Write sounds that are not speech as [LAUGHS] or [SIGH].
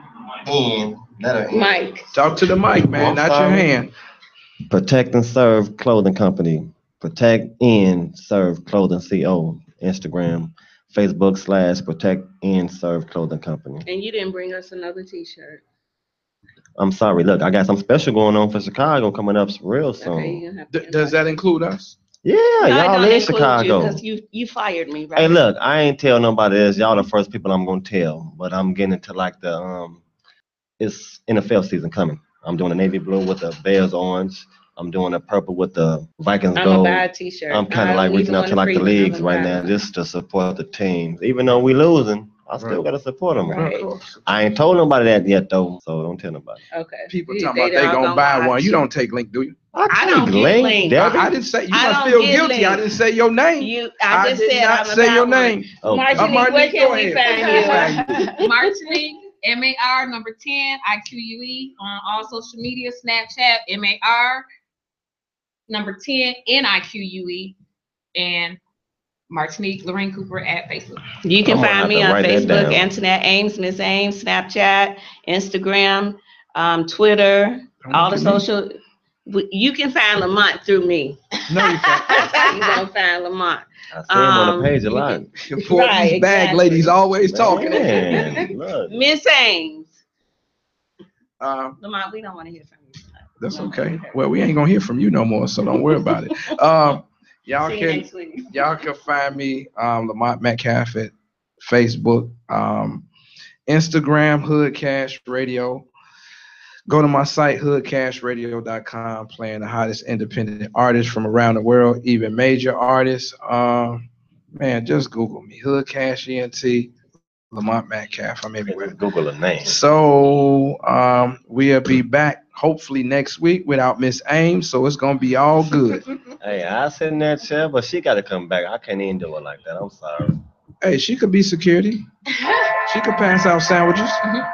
and letter N. Mike. Talk to the mic, man, not your hand. Protect and Serve Clothing Company. Protect and Serve Clothing Co. Instagram, Facebook slash Protect and Serve Clothing Company. And you didn't bring us another T-shirt. I'm sorry. Look, I got something special going on for Chicago coming up real soon. D- does that include us? Yeah, y'all in Chicago. Because you you fired me, right? Hey, look, I ain't tell nobody this. Y'all the first people I'm gonna tell, but I'm getting into like the um, it's NFL season coming. I'm doing a navy blue with the Bears orange. I'm doing a purple with the Vikings I'ma gold. buy a t-shirt. I'm kind I of like don't reaching even out to wanna like the freeze it. leagues I'ma right buy now just to support the teams. Even though we losing, I still gotta support them. Right. I ain't told nobody that yet though, so don't tell nobody. Okay. People talking about they gonna buy one. You don't take link, do you? I don't get Link, Link. I, Debbie. I didn't say you I must don't feel get guilty. I Link. didn't say your name. You, I just did said not I'm say your about name. Oh. Marjorie, Uh, where can go we ahead. find [LAUGHS] you? Martinique, M A R number ten, I Q U E on all social media, Snapchat, M A R number ten, N I Q U E, and Martinique Lorraine Cooper at Facebook. You I'm can gonna have find me to on write that Facebook, down. Antoinette Ames, Miss Ames, Snapchat, Instagram, um, Twitter, all the social. w- You can find Lamont through me. No, [LAUGHS] you can't. You're gonna find Lamont. I see him on Um, the page [LAUGHS] a lot. Poor Right, these bag exactly. ladies always talking. Man, look. Miss Ames. Um, Lamont, we don't want to hear from you. That's okay. Well, we ain't gonna hear from you no more, so don't worry about it. [LAUGHS] Um, y'all See you can next week. y'all can find me um Lamont Metcalf at Facebook, um, Instagram, Hood Cash Radio. Go to my site, hoodcashradio.com, playing the hottest independent artists from around the world, even major artists. Um, man, just Google me, Hood Cash ENT, Lamont Metcalf. I'm everywhere. Google a name. So um, we'll be back hopefully next week without Miss Ames. So it's gonna be all good. Hey, I sit in that chair, but she gotta come back. I can't even do it like that. I'm sorry. hey, she could be security. She could pass out sandwiches.